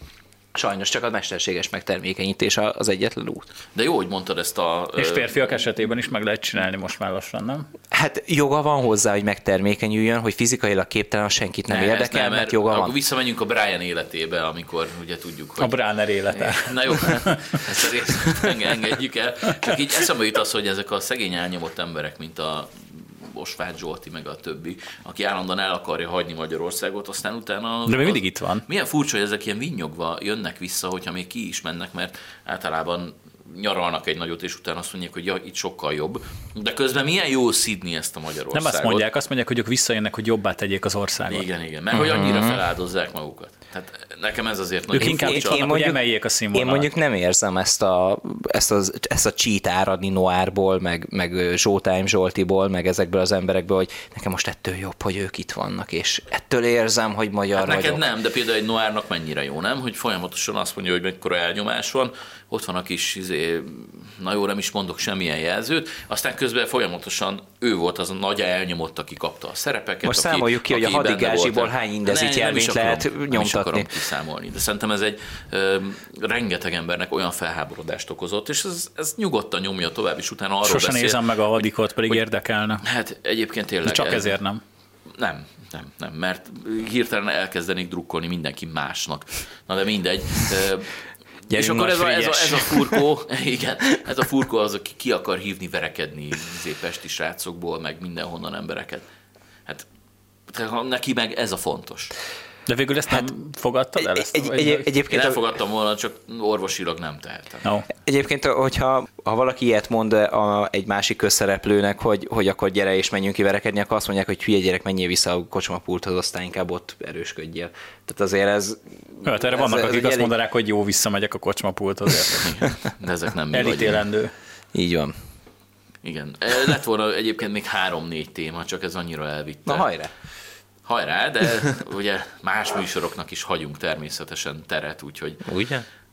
sajnos csak a mesterséges megtermékenyítés az egyetlen út. De jó, hogy mondtad ezt a... És férfiak esetében is meg lehet csinálni most már lassan, nem? Hát joga van hozzá, hogy megtermékenyüljön, hogy fizikailag képtelen, senkit nem, ez érdekel, nem, mert joga akkor van. visszamegyünk a Brian életébe, amikor ugye tudjuk, hogy... A Bráner élete. Na jó, ezt a részt enge- engedjük el. Csak így eszembe jut az, hogy ezek a szegény elnyomott emberek, mint a Osváth Zsolti, meg a többi, aki állandóan el akarja hagyni Magyarországot, aztán utána... De még mindig itt van. Milyen furcsa, hogy ezek ilyen vinnyogva jönnek vissza, hogyha még ki is mennek, mert általában nyaralnak egy nagyot, és utána azt mondják, hogy ja, itt sokkal jobb. De közben milyen jó szidni ezt a Magyarországot. Nem azt mondják, azt mondják, hogy ők visszajönnek, hogy jobbá tegyék az országot. Igen, igen. Mert hogy annyira feláldozzák magukat. Tehát nekem ez azért nagyon inkább itt vannak, hogy emeljék a színvonalat. én mondjuk nem érzem ezt a, ezt, az, ezt a cheat áradni Noárból, meg, meg Showtime Zsoltiból, meg ezekből az emberekből, hogy nekem most ettől jobb, hogy ők itt vannak, és ettől érzem, hogy magyar Hát neked vagyok. nem, de például egy Noárnak mennyire jó, nem? Hogy folyamatosan azt mondja, hogy mekkora elnyomás van, ott van a kis, izé, na jó, nem is mondok semmilyen jelzőt, aztán közben folyamatosan ő volt az a nagy elnyomott, aki kapta a szerepeket. Most aki, számoljuk ki, hogy a aki hadigázsiból hány akarom- lehet Nem is nyomtatni. Akarom kiszámolni, de szerintem ez egy ö, rengeteg embernek olyan felháborodást okozott, és ez, ez nyugodtan nyomja tovább, és utána arról Sosem beszél. nézem meg a hadikot, pedig érdekelne. Hát egyébként tényleg. De csak ez- ezért nem. nem, nem, nem, mert hirtelen elkezdenék drukkolni mindenki másnak. Na de mindegy. Ö, és Gyerünk, akkor ez a, ez, a, ez a furkó, igen, ez a furkó az, aki ki akar hívni, verekedni izé, pesti srácokból, meg mindenhonnan embereket. Hát neki meg ez a fontos. De végül ezt nem fogadtad el? Ezt, Hát, Egy, egy, Én egyébként elfogadtam volna, csak orvosilag nem tehetem. No. Egyébként, hogyha ha valaki ilyet mond a, egy másik közszereplőnek, hogy, hogy akkor gyere és menjünk kiverekedni, akkor azt mondják, hogy hülye gyerek, menjél vissza a kocsmapulthoz, aztán inkább ott erősködjél. Tehát azért ez... Hát erre ez- vannak, ez akik egy azt elég- mondanák, hogy jó, visszamegyek a kocsmapulthoz. De ezek nem. Elítélendő. Így van. Igen. Lett volna egyébként még három-négy téma, csak ez annyira elvitte. Na hajrá! Hajrá, de ugye más műsoroknak is hagyunk természetesen teret, úgyhogy Ugye?